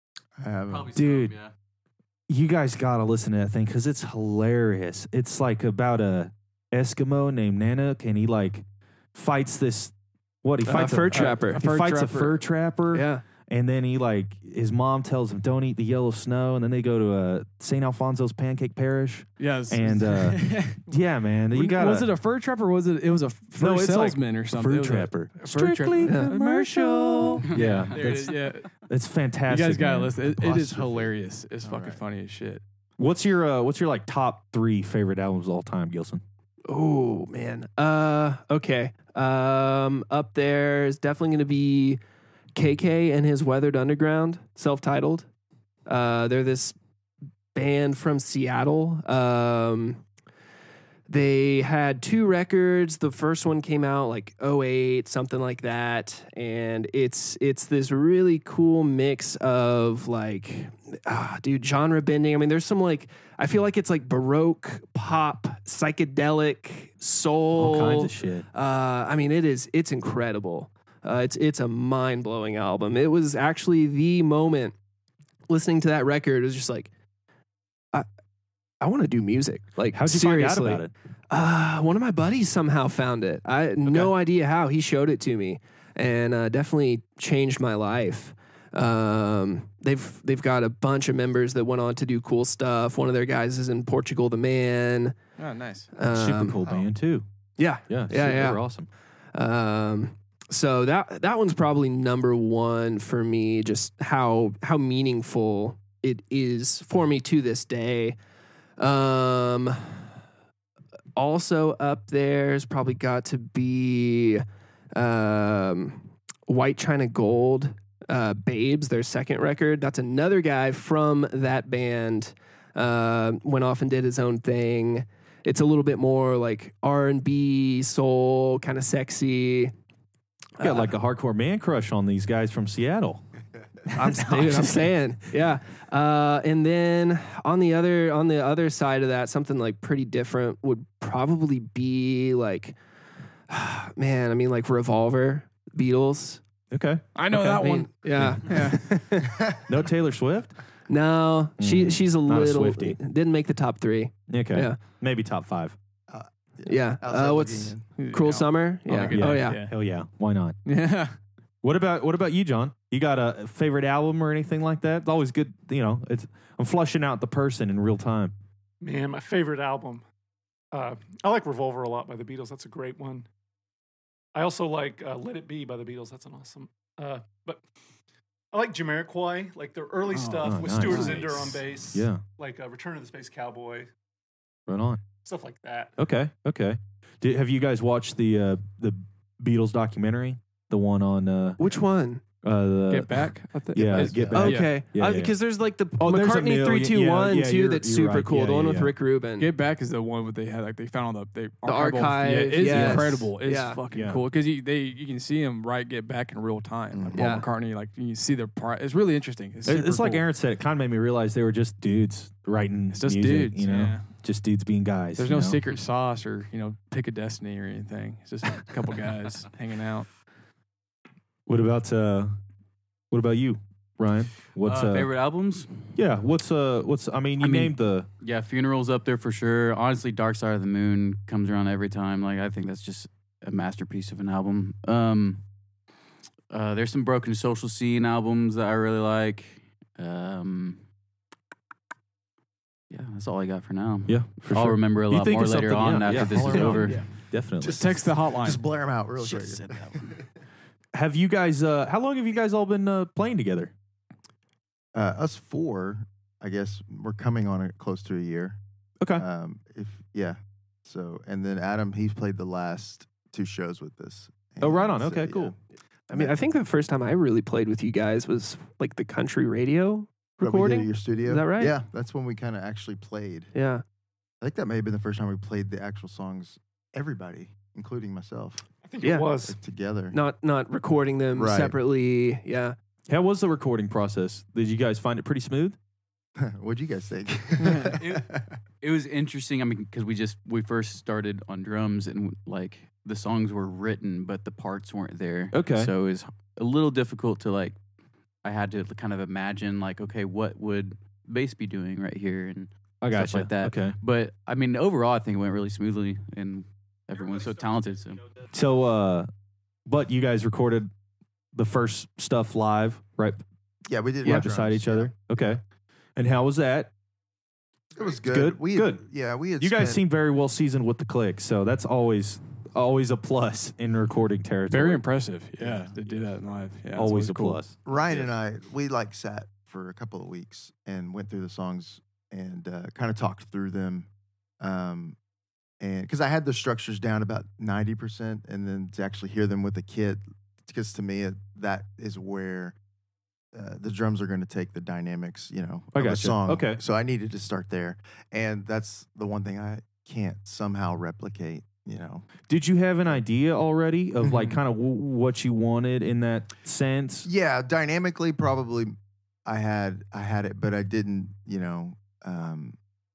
I haven't. Probably some, Dude. yeah. You guys gotta listen to that thing because it's hilarious. It's like about a Eskimo named Nanook, and he like fights this. What he fights fur a, trapper. He A fur fights a trapper. fur trapper, yeah. and then he like his mom tells him don't eat the yellow snow, and then they go to uh, St. Alfonzo's Pancake Parish. Yes. And, uh, Yeah, man, you got was it a fur trapper? Was it? It was a fur No, it's like salesman or something. fur a- trapper? a fur trapper. Strictly Yeah. commercial. Yeah, There it it's, is, yeah. it's You guys gotta man. listen. It, it is hilarious. It's All fucking right. funny as shit. What's your uh, what's your like top three favorite albums of all time, Gilson? Oh man. Uh okay. Um up there is definitely gonna be Kay Kay and his Weathered Underground, self-titled. Uh they're this band from Seattle. Um they had two records. The first one came out like 08, something like that. And it's it's this really cool mix of like ah, dude, genre bending. I mean, there's some like I feel like it's like baroque pop, psychedelic, soul. All kinds of shit. Uh, I mean, it is it's incredible. Uh, it's it's a mind blowing album. It was actually the moment listening to that record. It was just like, I I want to do music. Like, How'd you seriously. find out about it? Uh, one of my buddies somehow found it. I had no idea how. He showed it to me, and uh, definitely changed my life. Um, they've they've got a bunch of members that went on to do cool stuff. One of their guys is in Portugal, the man. Oh, nice. Super Um, cool band too. Yeah, Yeah, Yeah, yeah. They're awesome. um, so that that one's probably number one for me. Just how how meaningful it is for me to this day. Um, also up there's probably got to be um, White China Gold, uh, Babes, their second record. That's another guy from that band. Uh, went off and did his own thing. It's a little bit more like R and B, soul, kind of sexy. You got Uh, like a hardcore man crush on these guys from Seattle. I'm, dude, I'm saying, yeah. Uh, and then on the other on the other side of that, something like pretty different would probably be like, man, I mean, like Revolver, Beatles. Okay. I know Okay. that I mean, one. yeah. Yeah. No Taylor Swift. No, she Mm, she's a not a little Swiftie. didn't make the top three. Okay. Yeah. Maybe top five. Yeah. Outside Uh, what's looking Cruel Yeah. Summer? Oh, Yeah. Oh yeah. Yeah. Hell yeah. Why not? Yeah. What about what about you, John? You got a favorite album or anything like that? It's always good. You know, it's I'm flushing out the person in real time. Man, my favorite album. Uh, I like Revolver a lot by the Beatles. That's a great one. I also like uh, Let It Be by the Beatles. That's an awesome. Uh, but I like Jamiroquai, like their early Oh, stuff oh, with nice. Stuart Nice. Zinder on bass. Yeah. Like uh, Return of the Space Cowboy, Right on. stuff like that. Okay. Okay. Did, have you guys watched the uh, the Beatles documentary? The one on uh, Which one? Uh the Get back. I thi- Yeah, it's- Get Back. Okay. Yeah, Uh, yeah. Because there's like the Oh, McCartney million- three two yeah, one yeah, too. you're- That's you're super right. cool. Yeah, the one yeah, with yeah. Rick Rubin. Get Back is the one that they had like they found on the they The archive, Yeah, it's yes. incredible. It's Yeah. fucking Yeah. cool because you they you can see him right Get Back in real time. Like Paul Yeah. McCartney, like you see the part. It's really interesting. It's, It- super it's like cool. Aaron said. It kind of made me realize they were just dudes writing It's just music. dudes. you know, yeah. just dudes being guys. There's no know? secret sauce or you know pick a destiny or anything. It's just a couple guys hanging out. What about uh, what about you, Ryan? What's Uh, uh, favorite albums? Yeah, what's uh, what's I mean, you I mean- named the Yeah, Funerals up there for sure. Honestly, Dark Side of the Moon comes around every time. Like I think that's just a masterpiece of an album. Um, uh, there's some Broken Social Scene albums that I really like. Um, yeah, that's all I got for now. yeah for I'll sure. remember a You lot think more later on yeah, after yeah, this is around, over. Yeah, definitely. Just text the hotline. Just blare them out real quick. Should've said that one. Have you guys? Uh, how long have you guys all been uh, playing together? Uh, us four. I guess we're coming on it close to a year. Okay. Um, if yeah, so and then Adam, he's played the last two shows with us. Oh, right on. So, Okay, cool. I mean, I think the first time I really played with you guys was like the country radio What at recording. your studio. that right? Yeah, that's when we kind of actually played. Yeah. I think that may have been the first time we played the actual songs, everybody, including myself, I think Yeah. it was. like, together. Not not recording them Right. separately. Yeah. How was the recording process? Did you guys find it pretty smooth? What'd you guys think? It- It was interesting. I mean, because we just we first started on drums and like the songs were written, but the parts weren't there. Okay. So it was a little difficult to like. I had to kind of imagine like, okay, what would bass be doing right here, and I Stuff gotcha. like that. Okay. but I mean, overall, I think it went really smoothly, and everyone's so talented. So So, uh, but you guys recorded the first stuff live, right? yeah, we did. Right live beside drums, each yeah. other. Okay. And how was that? It was good. good? We had, Good. Yeah, we had. You guys spent- seem very well seasoned with the click, so that's always always a plus in recording territory. Very impressive. Yeah, to do that in live. Yeah, it's always a cool. plus. Ryan and I, we like sat for a couple of weeks and went through the songs and uh, kind of talked through them. Um, and because I had the structures down about 90%, and then to actually hear them with the kit, because to me, it, that is where uh, the drums are going to take the dynamics, you know, I of a song. Okay. So I needed to start there. And that's the one thing I can't somehow replicate, you know. Did you have an idea already of like Mhm. kind of w- what you wanted in that sense? Yeah, dynamically, probably I had I had it, but I didn't, you know, um,